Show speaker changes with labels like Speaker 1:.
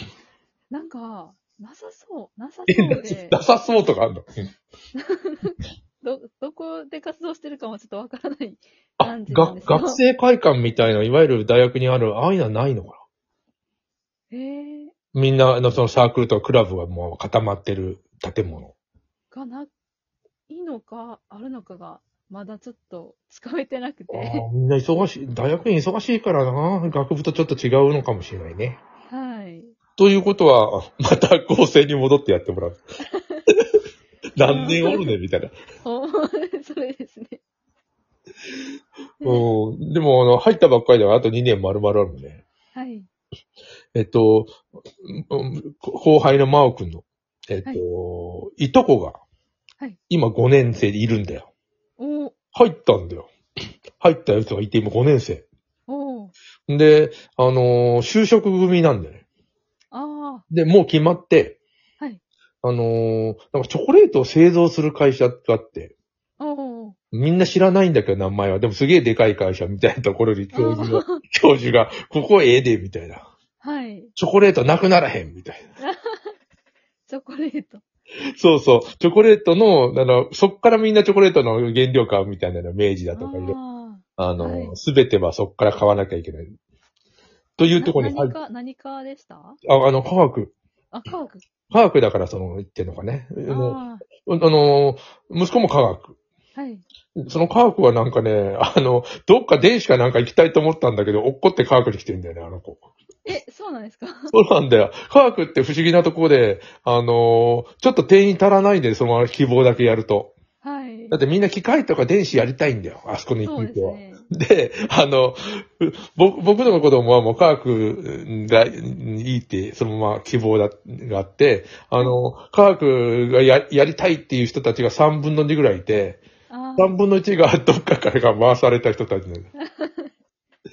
Speaker 1: なんか、なさそう、なさ
Speaker 2: え、
Speaker 1: そ
Speaker 2: な
Speaker 1: うで、
Speaker 2: なさそうとかあるの
Speaker 1: ど、どこで活動してるかもちょっとわからない
Speaker 2: あ
Speaker 1: 感じなん
Speaker 2: が
Speaker 1: ですけど。
Speaker 2: 学生会館みたいな、いわゆる大学にある、ああいうのはないのかな
Speaker 1: えー、
Speaker 2: みんなのそのサークルとかクラブがもう固まってる建物。
Speaker 1: がないのか、あるのかが、まだちょっと使えてな
Speaker 2: あ
Speaker 1: くて。
Speaker 2: ーみんな忙しい、大学院忙しいからな。学部とちょっと違うのかもしれないね。
Speaker 1: はい。
Speaker 2: ということは、また構成に戻ってやってもら う。何年おるねんみたいな。
Speaker 1: ほ それですね。
Speaker 2: うん。でも、あの、入ったばっかりだから、あと2年丸々あるもんね。
Speaker 1: はい。
Speaker 2: えっと、うん後輩の真央くんの、えっと、、
Speaker 1: はい
Speaker 2: とこが、
Speaker 1: はい
Speaker 2: 今5年生でいるんだよ。
Speaker 1: おー
Speaker 2: 入ったんだよ。入ったやつがいて今5年生。
Speaker 1: おー
Speaker 2: で、あのー就職組なんだよね。
Speaker 1: あ
Speaker 2: で、もう決まって、
Speaker 1: はい
Speaker 2: あのーなんかチョコレートを製造する会社があって、
Speaker 1: おお。
Speaker 2: みんな知らないんだけど、名前は。でもすげえでかい会社みたいなところに教授が、教授が、ここええで、みたいな。
Speaker 1: はい。
Speaker 2: チョコレートなくならへん、みたい
Speaker 1: チョコレート。
Speaker 2: な。そうそう。チョコレートの、あの、そっからみんなチョコレートの原料買うみたいなの明治だとかいろいろ、
Speaker 1: あ
Speaker 2: あ
Speaker 1: はい
Speaker 2: の、すべてはそっから買わなきゃいけない。とい
Speaker 1: ー
Speaker 2: うところに
Speaker 1: な
Speaker 2: 入
Speaker 1: 何
Speaker 2: っ
Speaker 1: か、何かでした
Speaker 2: あ、あの、科学。
Speaker 1: あ、科学。
Speaker 2: 科学だからその、言ってんのかね。
Speaker 1: あ
Speaker 2: も
Speaker 1: あ
Speaker 2: うあの、息子も科学。
Speaker 1: ー。はい。
Speaker 2: その科学はなんかね、あの、どっか電子かなんか行きたいと思ったんだけど、落っこって科学に来てんだよね、あの子。
Speaker 1: え、そうなんですか
Speaker 2: そうなんだよ。科学って不思議なとこで、あのちょっと定員足らないで、その希望だけやると。
Speaker 1: はい
Speaker 2: だっ。てみんな機械とか電子やりたいんだよ、あそこに行
Speaker 1: そう
Speaker 2: く
Speaker 1: です
Speaker 2: 人は。
Speaker 1: ね。
Speaker 2: で、あの、僕、僕の子供はもう科学がいいって、そのまま希望だ、があって、あの、科学がややりたいっていう人たちが3分の2ぐらいいて、
Speaker 1: あ
Speaker 2: 3分の1がどっかからが回された人たちなの